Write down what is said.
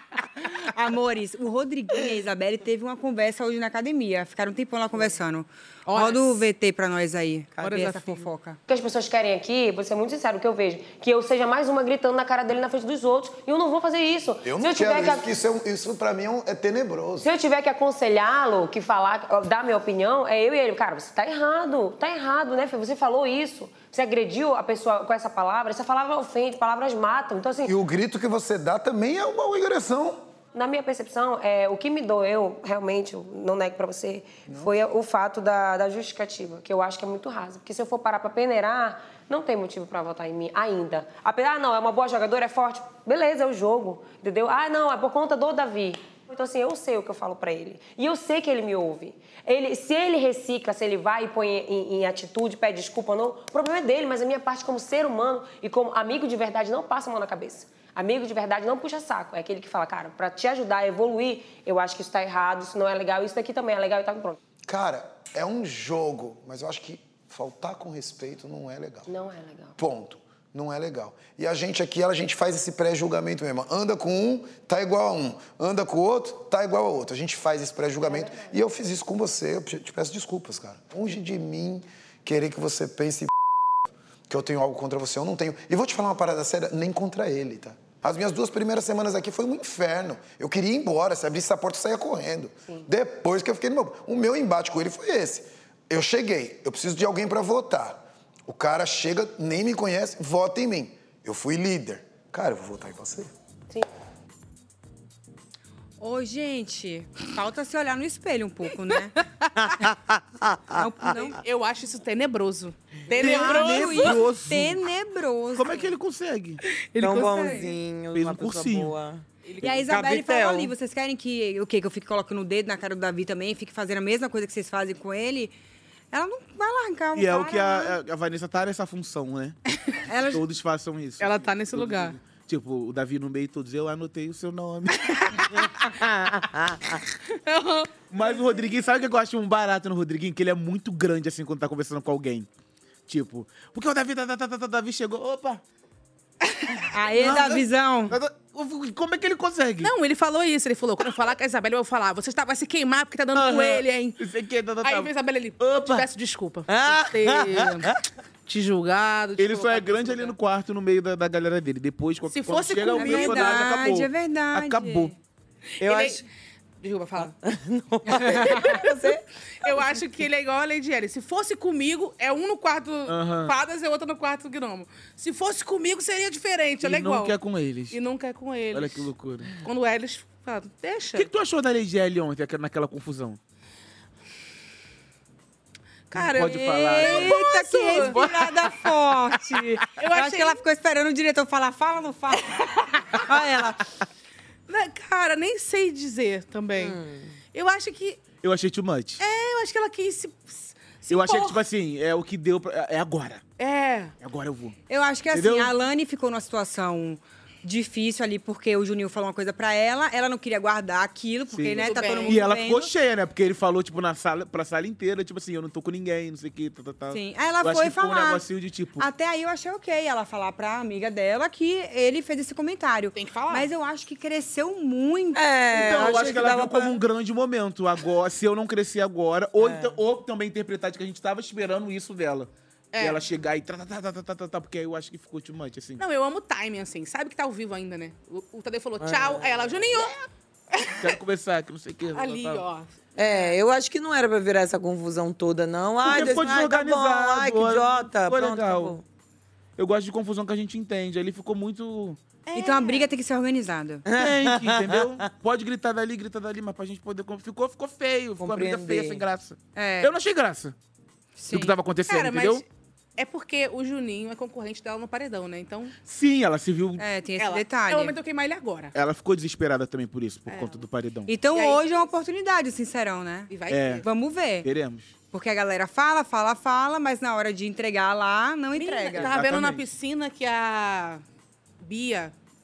Amores, o Rodriguinho e a Isabelle teve uma conversa hoje na academia. Ficaram um tempão lá conversando. Horas. Roda o VT pra nós aí. Cadê Horas a essa fio. fofoca? O que as pessoas querem aqui, vou ser muito sincero, o que eu vejo, que eu seja mais uma gritando na cara dele na frente dos outros, e eu não vou fazer isso. Eu Se não tiver quero que- isso, que isso, é, um- isso pra mim é, um- é tenebroso. Se eu tiver que aconselhá-lo, que falar, ó, dar minha opinião, é eu e ele. Cara, você tá errado, tá errado, né, filho? Você falou isso, você agrediu a pessoa com essa palavra, essa palavra ofende, palavras matam. Então, assim. E o grito que você dá também é uma agressão. Na minha percepção, é, o que me doeu, realmente, eu não nego pra você, foi o fato da, da justificativa, que eu acho que é muito rasa. Porque se eu for parar pra peneirar, não tem motivo pra votar em mim ainda. Apesar, ah, não, é uma boa jogadora, é forte. Beleza, é o jogo, entendeu? Ah, não, é por conta do Davi. Então, assim, eu sei o que eu falo pra ele. E eu sei que ele me ouve. Ele, se ele recicla, se ele vai e põe em, em atitude, pede desculpa ou não, o problema é dele, mas a minha parte como ser humano e como amigo de verdade não passa a mão na cabeça. Amigo de verdade não puxa saco. É aquele que fala, cara, pra te ajudar a evoluir, eu acho que isso tá errado, isso não é legal, isso daqui também é legal e tá pronto. Cara, é um jogo, mas eu acho que faltar com respeito não é legal. Não é legal. Ponto. Não é legal. E a gente aqui, a gente faz esse pré-julgamento mesmo. Anda com um, tá igual a um. Anda com o outro, tá igual a outro. A gente faz esse pré-julgamento. e eu fiz isso com você. Eu te te peço desculpas, cara. Longe de mim querer que você pense em que eu tenho algo contra você. Eu não tenho. E vou te falar uma parada séria, nem contra ele, tá? As minhas duas primeiras semanas aqui foi um inferno. Eu queria ir embora. Se abrisse essa porta, eu saía correndo. Depois que eu fiquei no meu... O meu embate com ele foi esse. Eu cheguei. Eu preciso de alguém pra votar. O cara chega, nem me conhece, vota em mim. Eu fui líder. Cara, eu vou votar em você. Ô, gente, falta se olhar no espelho um pouco, né? não, não. Eu acho isso tenebroso. Tenebroso. Tenebroso. Como é que ele consegue? Ele Tão consegue. bonzinho, Fez uma um pessoa cursinho. boa. E a Isabelle Gabetel. falou ali, vocês querem que o quê? Que eu fique colocando o dedo na cara do Davi também, fique fazendo a mesma coisa que vocês fazem com ele? Ela não vai um largar E é cara, o que né? a, a- a Vanessa tá nessa função, né? Todos façam isso. Ela tá nesse lugar. Tipo, o Davi no meio, todos eu anotei o seu nome. Mas o Rodriguinho, sabe o que eu acho um barato no Rodriguinho? Que ele é muito grande assim quando tá conversando com alguém. Tipo, porque o Davi, tá, tá, tá, tá, tá, Davi chegou, opa! Aê, Davizão! Como é que ele consegue? Não, ele falou isso. Ele falou, quando eu falar com a Isabela, eu vou falar, você está, vai se queimar porque tá dando com Aham. ele, hein? Isso aqui, tá, tá, Aí tá. veio a Isabela ali, eu te peço desculpa. Ah! Por ter Te julgado. Te Ele só colocado é nesse grande ali no quarto, no meio da, da galera dele. Depois, quando Se quando fosse chega comigo- o personagem, É verdade, acabou. é verdade. Acabou. Ele- Desculpa, fala. Você? Eu acho que ele é igual a Lady Ellen. Se fosse comigo, é um no quarto Aham. fadas e outro no quarto gnomo. Se fosse comigo, seria diferente. Ela é E igual. nunca é com eles. E nunca é com eles. Olha que loucura. Quando eles falam, deixa. O que, que tu achou da Lady L ontem, aquela- naquela confusão? Cara, Pode eu- falar, né? Não Eita, posso. que respirada forte. Eu, acho achei- que ela ficou esperando o diretor falar, fala ou não fala? Olha ela. Né, Cara, nem sei dizer também. Hum. Eu acho que. Eu achei too much. É, eu acho que ela quis se. se eu achei que, impor. tipo assim, é o que deu pra... É agora. É. Agora eu vou. Eu acho que assim, Entendeu? a Alane ficou numa situação difícil ali, porque o Juninho falou uma coisa pra ela, ela não queria guardar aquilo, porque, Sim. né, tá todo mundo E ela vendo. ficou cheia, né? Porque ele falou, tipo, na sala, pra sala inteira, tipo assim, eu não tô com ninguém, não sei o que, tal, tal, tal. Sim, aí ela eu acho foi que Ficou falar. um negocinho de tipo... Até aí eu achei ok ela falar pra amiga dela que ele fez esse comentário. Tem que falar. Mas eu acho que cresceu muito. É, Então, eu acho que, ela viu como um grande momento. Agora, se eu não crescer agora, ou, então- ou também interpretar de que a gente tava esperando isso dela. É. E ela chegar e tá, tá, tá, tá, tá, tá, tá, tá, porque aí eu acho que ficou too much, assim. Não, eu amo timing, assim. Sabe que tá ao vivo ainda, né? O, o Tadeu falou É. tchau, aí ela, Juninho! Quero conversar, que não sei o que. Ali, ó. É, eu acho que não era pra virar essa confusão toda, não. Ai, Deus, ai, tá bom, ai, que idiota. Foi Pronto, legal. acabou. Eu gosto de confusão que a gente entende. Aí Ele ficou muito... Então a briga tem que ser organizada. Tem que, entendeu? Pode gritar dali, gritar dali, mas pra gente poder... com- Ficou, ficou feio. Ficou uma briga Compreender. feia, sem graça. É. Eu não achei graça. Do que tava acontecendo, Cara, entendeu? mas é porque o Juninho é concorrente dela no paredão, né? Então. Sim, ela se viu... É, tem esse detalhe. É o momento de eu queimar ele agora. Ela ficou desesperada também por isso, por conta do paredão. Então hoje é uma oportunidade, sincerão, né? E vai É. ter. Vamos ver. Queremos. Porque a galera fala, fala, fala, mas na hora de entregar lá, não entrega. Eu tava vendo na piscina que a Bia